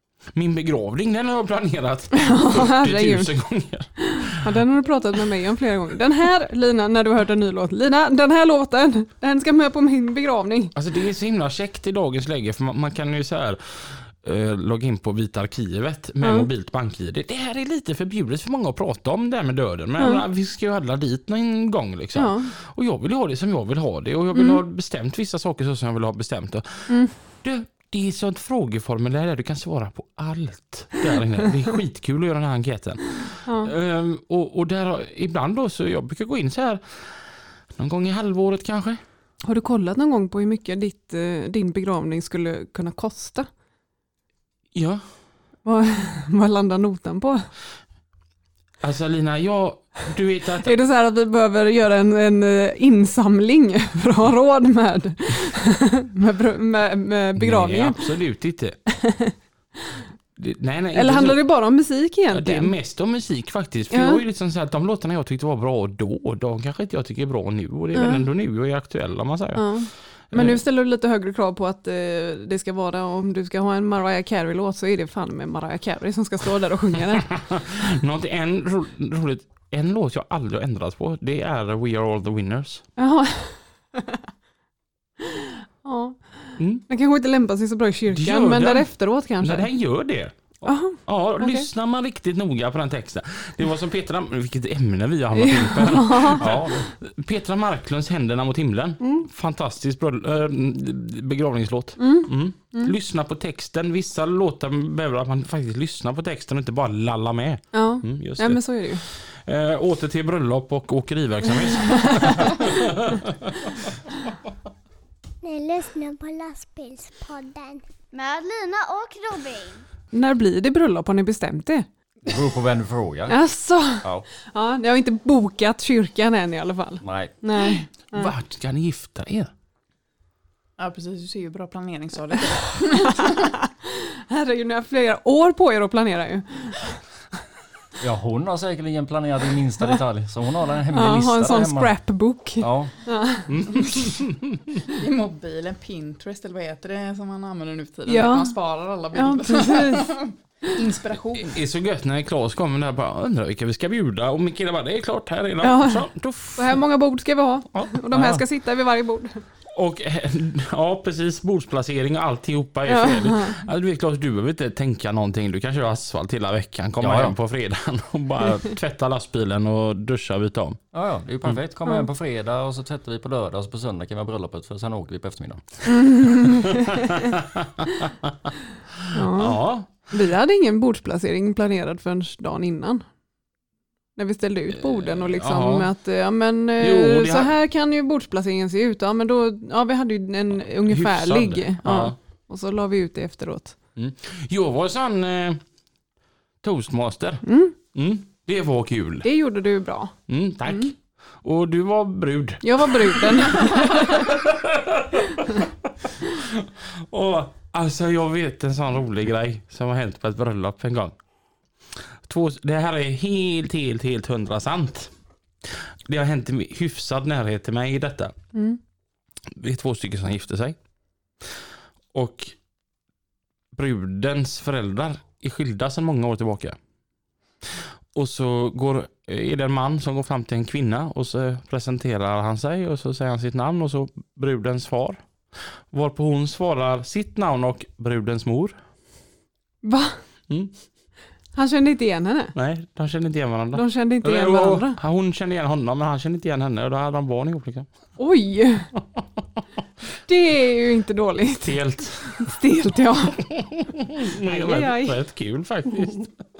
Min begravning den har jag planerat 40 herregud. 000 gånger. ja, den har du pratat med mig om flera gånger. Den här, Lina, när du har hört en ny låt. Lina, den här låten, den ska med på min begravning. Alltså det är så himla käckt i dagens läge för man, man kan ju så här eh, logga in på Vita arkivet med mobilt bank-id. Det här är lite förbjudet för många att prata om det här med döden men jag Mm. menar, vi ska ju alla dit någon gång liksom. Ja. Mm. Och jag vill ha det som jag vill ha det och jag vill ha bestämt vissa saker så som jag vill ha bestämt det. Du, det är ett sånt frågeformulär där du kan svara på allt. Där inne. Det är skitkul att göra den här enkäten. Ehm, och, och där, har- ibland då så jag brukar gå in så här någon gång i halvåret kanske. Har du kollat någon gång på hur mycket ditt, eh, din begravning skulle kunna kosta? Ja. Vad, vad landar notan på? Alltså Lina, jag, du vet att Är det så här att vi behöver göra en, en eh, insamling för att ha råd med, med, br- med, med begravningen? Nej, absolut inte. Det- nej, nej, Eller inte handlar så. det bara om musik Ja, Det är egentligen? mest om musik faktiskt. För Ja. jag är ju liksom så här att de låtarna jag tyckte var bra då, de kanske inte jag tycker är bra nu. Och det är väl ändå nu jag är aktuell om man säger. Ja. Men nu ställer du lite högre krav på att eh, det ska vara, om du ska ha en Mariah Carey-låt så är det fan med Mariah Carey som ska stå där och sjunga den. Något en ro, roligt, en låt jag aldrig har ändrat på, det är We Are All The Winners. Jaha. ja. Mm. Den kanske inte lämpar sig så bra i Gör kyrkan, den? men där efteråt Nej, kanske. den gör det. Jaha. Ja, Okej. lyssnar man riktigt noga på den texten. Det var som Petra, vilket ämne vi har hamnat in på. Ja. Petra Marklunds Händerna mot himlen. Mm. Fantastisk bröll- äh, begravningslåt. Mm. Lyssna på texten. Vissa låtar behöver att man faktiskt lyssnar på texten och inte bara lallar med. Ja. Mm, just Nej, det. men så är det ju. Eh, åter till bröllop och åkeriverksamhet. Ni lyssnar på lastbilspodden. Med Lina och Robin. När blir det bröllop? Har ni bestämt det? Det beror på vem du frågar. Alltså. Ja. Ja, ni har inte bokat kyrkan än i alla fall. Nej. Nej. Vart ska ni gifta er? Ja, precis. Du ser ju bra planering sa du. Herregud, ni har flera år på er att planera ju. Ja, hon har säkerligen planerat i minsta detalj. Så hon har en hemlig Ja, lista ha en där sån hemma. scrapbook. Ja, I mobilen, Pinterest eller vad heter det som man använder nu för tiden? Ja. Att Man sparar alla Ja, bilder. precis. Inspiration. Det är så gött när Claes kommer där och bara undrar vilka vi ska bjuda och Mikaela bara det är klart här redan. Ja. Så, då f- Så här många bord ska vi ha. Ja. Och de här ska sitta vid varje bord. Och eh, ja precis, bordsplacering och alltihopa är Ja. fel. Ja. Du vet Claes, du behöver inte tänka någonting. Du kan köra asfalt hela veckan, komma Ja, ja. hem på fredagen och bara tvätta lastbilen och duscha och byta om. ja, ja det är ju Mm. perfekt. Kommer hem på fredag och så tvättar vi på lördag och så på söndag kan vi ha bröllopet för sen åker vi på eftermiddagen. Ja, Vi hade ingen bordsplacering planerad förrän dagen innan. När vi ställde ut borden och liksom Eh, ja. med att eh, ja, men, eh, Jo, det så hade- här kan ju bordsplaceringen se ut. Ja, men då, ja, vi hade ju en ungefärlig. Hyfsad. Ja. Ja. Och så la vi ut det efteråt. Jag var sån eh, toastmaster. Mm. Det var kul. Det gjorde du bra. Mm, tack. Och du var brud. Jag var bruden. Och, alltså jag vet en sån rolig grej som har hänt på ett bröllop en gång. Två, det här är helt, helt, helt hundra sant. Det har hänt i mi- hyfsad närhet till mig i detta. Mm. Det är två stycken som gifte sig. Och brudens föräldrar är skilda sedan många år tillbaka. Och så går, är det en man som går fram till en kvinna och så presenterar han sig och så säger han sitt namn och så brudens far. Varpå hon svarar sitt namn och brudens mor. Va? Mm. Han kände inte igen henne. Nej, de kände inte igen varandra. De kände inte igen Eller, och- varandra. Hon kände igen honom men han kände inte igen henne och då hade de barn ihop. Liksom. Oj! Det är ju inte dåligt. Helt. Stelt ja. Det Aj, var aj. rätt kul faktiskt.